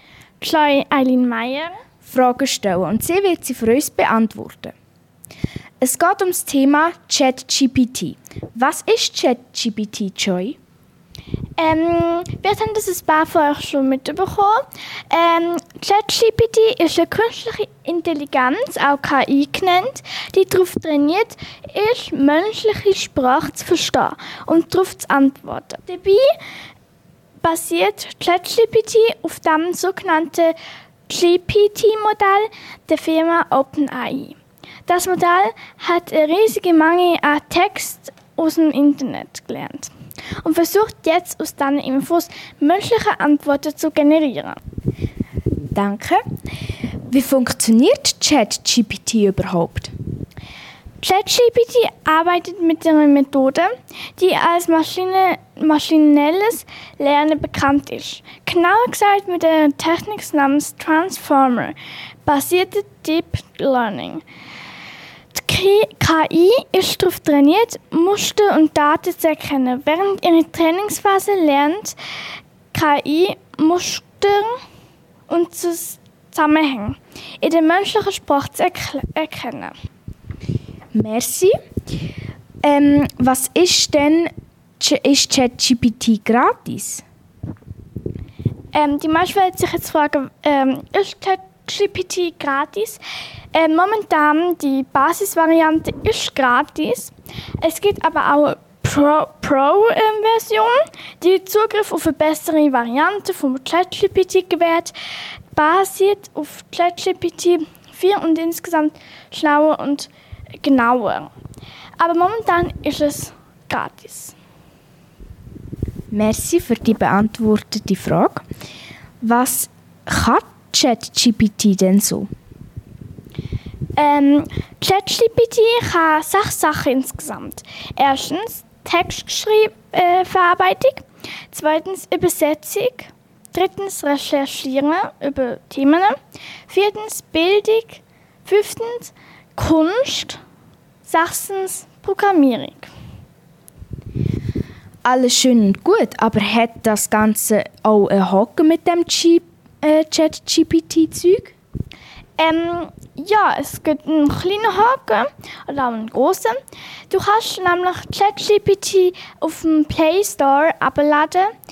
Chloe Eileen Meyer Fragen stellen und sie wird sie für uns beantworten. Es geht um das Thema ChatGPT. Was ist ChatGPT, Joy? Ähm, wir haben das ein paar von euch schon mitbekommen. Ähm, ChatGPT ist eine künstliche Intelligenz, auch KI genannt, die darauf trainiert ist, menschliche Sprache zu verstehen und darauf zu antworten. Dabei basiert ChatGPT auf dem sogenannten GPT-Modell der Firma OpenAI. Das Modell hat eine riesige Menge an Text aus dem Internet gelernt und versucht jetzt aus diesen Infos menschliche Antworten zu generieren. Danke. Wie funktioniert ChatGPT überhaupt? ChatGPT arbeitet mit einer Methode, die als Maschine, maschinelles Lernen bekannt ist. Genauer gesagt mit einer Technik namens Transformer, basierte Deep Learning. Die KI ist darauf trainiert, Muster und Daten zu erkennen. Während ihrer Trainingsphase lernt KI Muster und Zusammenhänge in der menschlichen Sprache zu erkennen. Merci. Ähm, was ist denn ist ChatGPT gratis? Ähm, die meisten werden sich jetzt fragen, ähm, ist ChatGPT gratis? Äh, momentan die Basisvariante ist gratis. Es gibt aber auch Pro-Version, Pro, die Zugriff auf eine bessere Variante von ChatGPT gewährt, basiert auf ChatGPT 4 und insgesamt schlauer und genauer. Aber momentan ist es gratis. Merci für die beantwortete Frage. Was kann ChatGPT denn so? Ähm, ChatGPT kann sechs Sachen insgesamt. Erstens Textverarbeitung, äh, zweitens Übersetzung, drittens Recherchieren über Themen, viertens Bildung, fünftens Kunst, sechstens Programmierung. Alles schön und gut, aber hat das Ganze auch einen Haken mit dem äh, Chat-GPT-Zeug? Ähm, ja, es gibt einen kleinen Haken oder auch einen großen. Du kannst nämlich ChatGPT auf dem Play Store abladen.